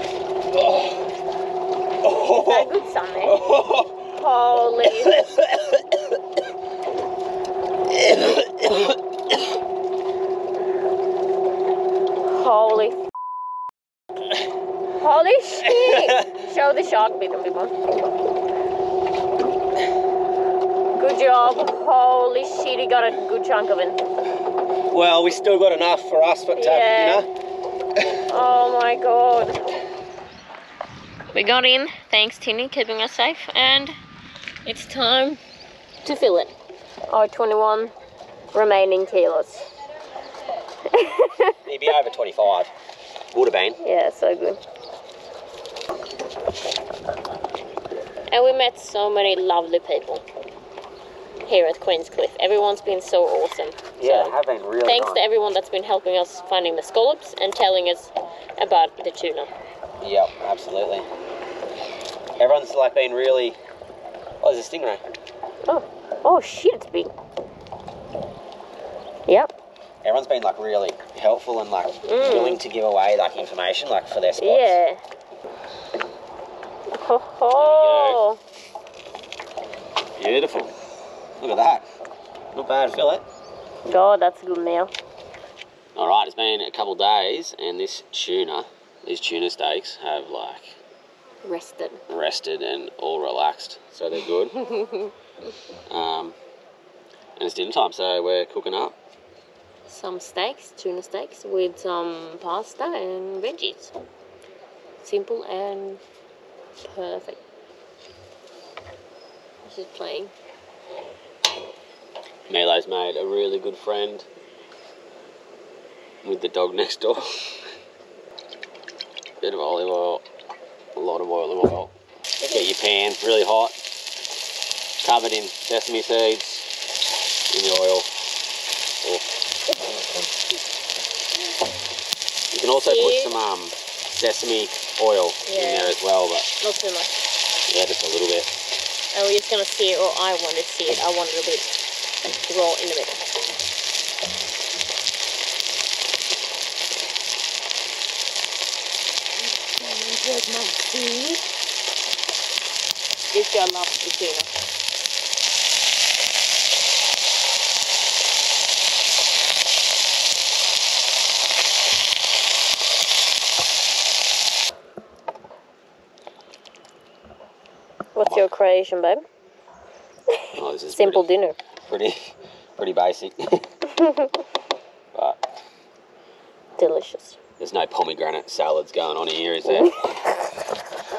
Oh. A Oh. good there. Oh. Holy. Holy. Holy shit! Show the shark of people. Good job. Holy shit, he got a good chunk of it. well, we still got enough for us, but uh, Yeah. you know. Oh my god. We got in, thanks Tinny, keeping us safe, and it's time to fill it. Our 21 remaining kilos. He'd be over 25. Would have been. Yeah, so good. And we met so many lovely people here at Queenscliff. Everyone's been so awesome. Yeah, So, have been really thanks nice. to everyone that's been helping us finding the scallops and telling us about the tuna. Yep, absolutely. Everyone's like been really. Oh, there's a stingray. Oh, oh shit, it's big. Yep. Everyone's been like really helpful and like Mm. willing to give away like information like for their spots. Yeah. Ho ho. Beautiful. Look at that. Not bad, fillet. God, that's a good meal. All right, it's been a couple days, and this tuna, these tuna steaks, have like Rested. rested and all relaxed, so they're good. um, and it's dinner time, so we're cooking up. Some steaks, tuna steaks, with some pasta and veggies. Simple and perfect. She's playing. Milo's made a really good friend with the dog next door. Bit of olive oil, a lot of olive oil. Get your pan really hot, covered in sesame seeds, in the oil. Oh. You can also put some um, sesame oil in there as well, but Not too much. yeah, just a little bit. And we're just gonna see it, or I want to see it. I want it a bit raw in the middle. This girl loves the tuna. What's your creation, babe? Oh, this is Simple dinner. Pretty, pretty, basic. but Delicious. There's no pomegranate salads going on here, is there? yeah,